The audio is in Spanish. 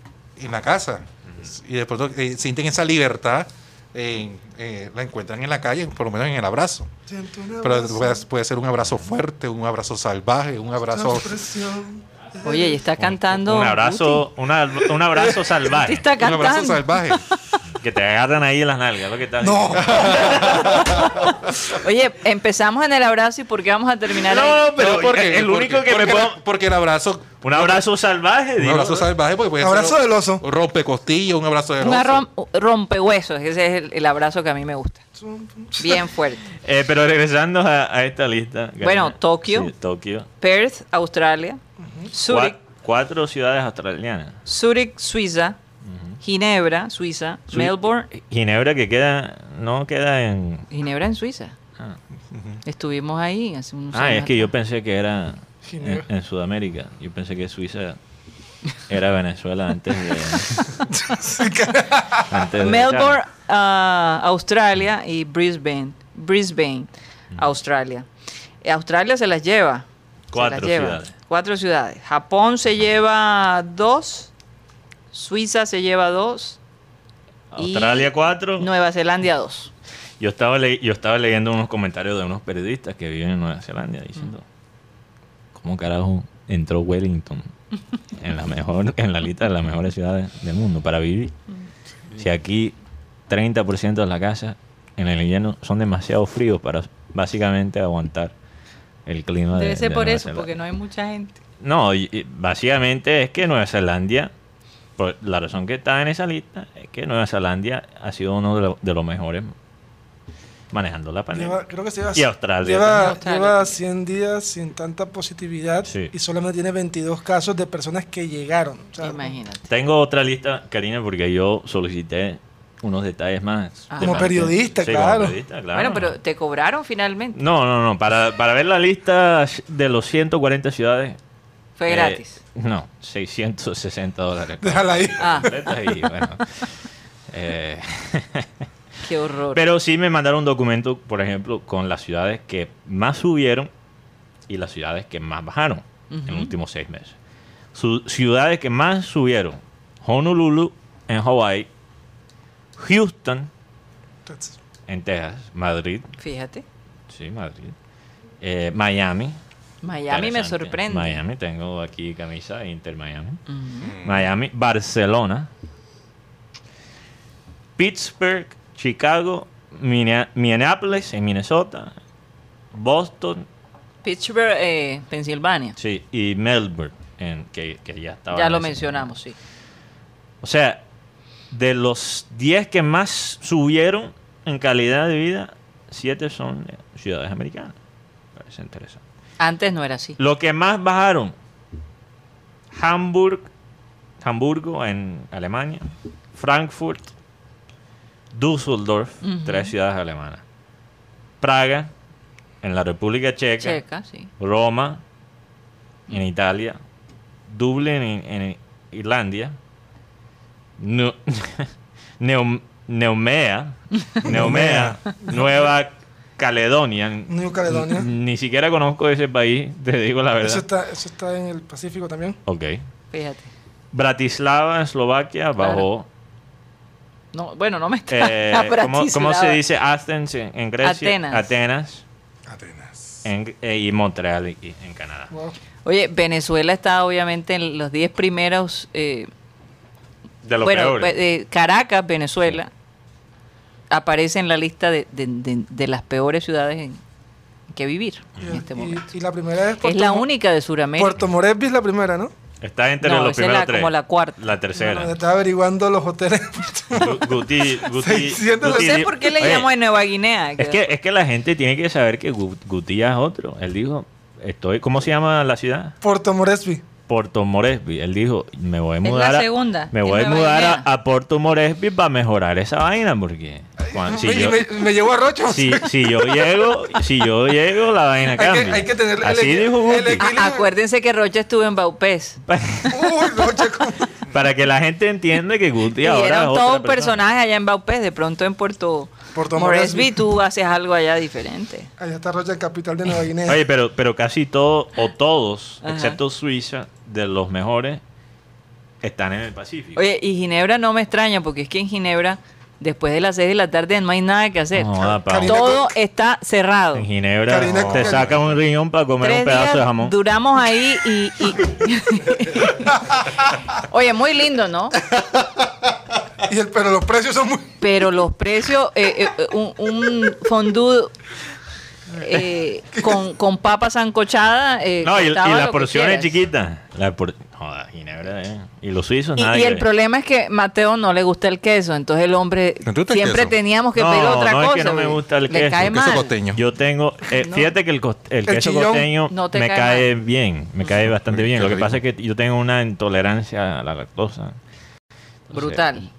en la casa. Y de pronto eh, sienten esa libertad, eh, eh, la encuentran en la calle, por lo menos en el abrazo. Siento una Pero voz, puede, puede ser un abrazo fuerte, un abrazo salvaje, un una abrazo... presión. Oye, y está cantando. un abrazo, una- un abrazo Guti. Guti salvaje. está Un abrazo cantando. salvaje. Que te agarran ahí en las nalgas, lo que está No. Oye, empezamos en el abrazo y ¿por qué vamos a terminar ahí? No, pero No, ¿por qué? el único Porque- que me porque puedo... la- Porque el abrazo... Un abrazo salvaje, Un digo. abrazo salvaje porque puede ser Abrazo del oso. un rompecostillas, un abrazo del Un oso. arrom- rompehuesos. Ese es el, el abrazo que a mí me gusta. Bien fuerte. Eh, pero regresando a, a esta lista. Bueno, Karina. Tokio. Sí, Tokio. Perth, Australia. Zurich, Cua- cuatro ciudades australianas. Zurich, Suiza. Ginebra, Suiza. Su- Melbourne. Ginebra que queda, no queda en... Ginebra en Suiza. Ah, Estuvimos ahí hace unos Ah, años es que yo atrás. pensé que era en, Ginebra. en Sudamérica. Yo pensé que Suiza era Venezuela antes de... antes de- Melbourne, ah, Australia y Brisbane. Brisbane, Mm. Australia. Eh, Australia se las lleva. se Cuatro las lleva. ciudades. Cuatro ciudades. Japón se lleva dos. Suiza se lleva dos. y Australia cuatro. Nueva Zelanda dos. Yo estaba, le- yo estaba leyendo unos comentarios de unos periodistas que viven en Nueva Zelanda diciendo, ¿cómo carajo entró Wellington en la, mejor, en la lista de las mejores ciudades del mundo para vivir? Si aquí 30% de las casas en el invierno son demasiado fríos para básicamente aguantar el clima Ah, de Debe ser de por Nueva eso, Zelanda. porque no hay mucha gente. No, y- y básicamente es que Nueva Zelanda, por la razón que está en esa lista, es que Nueva Zelanda ha sido uno de, lo- de los mejores manejando la pandemia. Lleva- creo que se lleva, Y Australia Lleva, también. lleva Australia. 100 días sin tanta positividad Sí. y solamente tiene 22 casos de personas que llegaron. O sea, Imagínate. Tengo otra lista, Karina, porque yo solicité unos detalles más. Ah. de Como parte- periodista, Sí, claro. Como periodista, claro. Bueno, pero te cobraron finalmente. No, no, no. Para, para ver la lista de los 140 ciudades. Fue eh, gratis. No, 660 dólares. Déjala ahí. Ah, Y, bueno, eh, qué horror. pero sí me mandaron un documento, por ejemplo, con las ciudades que más subieron y las ciudades que más bajaron en los últimos seis meses. Su- ciudades que más subieron: Honolulu en Hawaii, Houston Entonces, en Texas, Madrid, Fíjate. sí, Madrid, eh, Miami. Miami me interesante. sorprende. Miami, tengo aquí camisa de Inter Miami. Ujú. Miami, Barcelona, Pittsburgh, Chicago, Minne- Minneapolis en Minnesota, Boston, Pittsburgh, eh, Pensilvania. sí, y Melbourne, en, que, que ya estaba. Ya lo mencionado. mencionamos, sí. O sea, de los 10 que más subieron en calidad de vida, 7 son eh, ciudades americanas. Parece interesante. Antes no era así. Lo que más bajaron, Hamburg, Hamburgo en Alemania, Frankfurt, Düsseldorf, tres ciudades alemanas, Praga en la República Checa, Checa, sí. Roma en Italia, Dublín en, en Irlanda, Nu- Neum- Neumea, Neumea, Nueva Caledonia. New Caledonia. N- Ni siquiera conozco ese país, te digo la Eso verdad. está, eso está en el Pacífico también. Ok. Fíjate. Bratislava, Eslovaquia, bajó. No, bueno, no me está. Eh, ¿cómo, cómo se dice? Athens en, en Grecia. Atenas. Atenas Atenas. en- eh, y Montreal y- y en Canadá. Wow. Oye, Venezuela está obviamente en los 10 primeros. eh, De los bueno, peores. pues, eh, Caracas, Venezuela, aparece en la lista de, de- de- de las peores ciudades en que vivir Y, en este y- momento. y la primera es Es la Mo- única de Sudamérica. Puerto Moresby es la primera, ¿no? Está entre No, esa los es primeros la- tres. como la cuarta. La tercera. Bueno, estaba averiguando los hoteles. Gu- Guti, Guti, Seiscientos- no Guti- sé por qué le Oye, llamó de Nueva Guinea. Es que, es que la gente tiene que saber que Gu- Guti es otro. Él dijo, estoy, ¿cómo se llama la ciudad? Puerto Moresby. Porto Moresby. Él dijo, me voy a Es la mudar. a- segunda, me en voy a Nueva mudar a, Guinea. a Porto Moresby para mejorar esa vaina, porque cuan- si, me, yo, me- me llevó a Rocho. si, si yo llego, si yo llego, la vaina Hay que- cambia. hay que tener el Así equi- dijo el Guti. equi- A- acuérdense que Rocha estuvo en Baupés. Uy, Rocho. ¿cómo? Para que la gente entienda que Guti Y ahora eran es otra todos persona. personajes allá en Baupés. De pronto en Puerto, Puerto Moresby, Moresby. tú haces algo allá diferente. Allá está Rocha, capital de Nueva Guinea. Oye, pero, pero casi todos, o todos, Ajá. excepto Suiza, de los mejores, están en el Pacífico. Oye, y Ginebra no me extraña porque es que en Ginebra, después de las 6 de la tarde, no hay nada que hacer. No joda, Pau. Karina- Todo está cerrado. en Ginebra Karina- te Karina- sacan un riñón para comer Tres un pedazo de días jamón. Duramos ahí y. y- Oye, muy lindo, ¿no? Y el- pero los precios son muy. Pero los precios, eh, eh, un, un fondue eh, con, con papa sancochada. eh, No, y, y costaba la lo que porción es quieras. chiquita. La por- Joda, Ginebra, eh. Y los suizos, Y, nada. y el problema es que Mateo no le gusta el queso, entonces el hombre ¿No te gusta el siempre queso? teníamos que No, pedir otra no es cosa. que no me güey. gusta el le queso, Cae el queso mal. costeño. Yo tengo. eh, No. Fíjate que el, cos- el queso chillón. costeño No te me cae cae bien. Me cae bastante bien. qué Lo que rico. pasa es que yo tengo una intolerancia a la lactosa. Entonces, Brutal.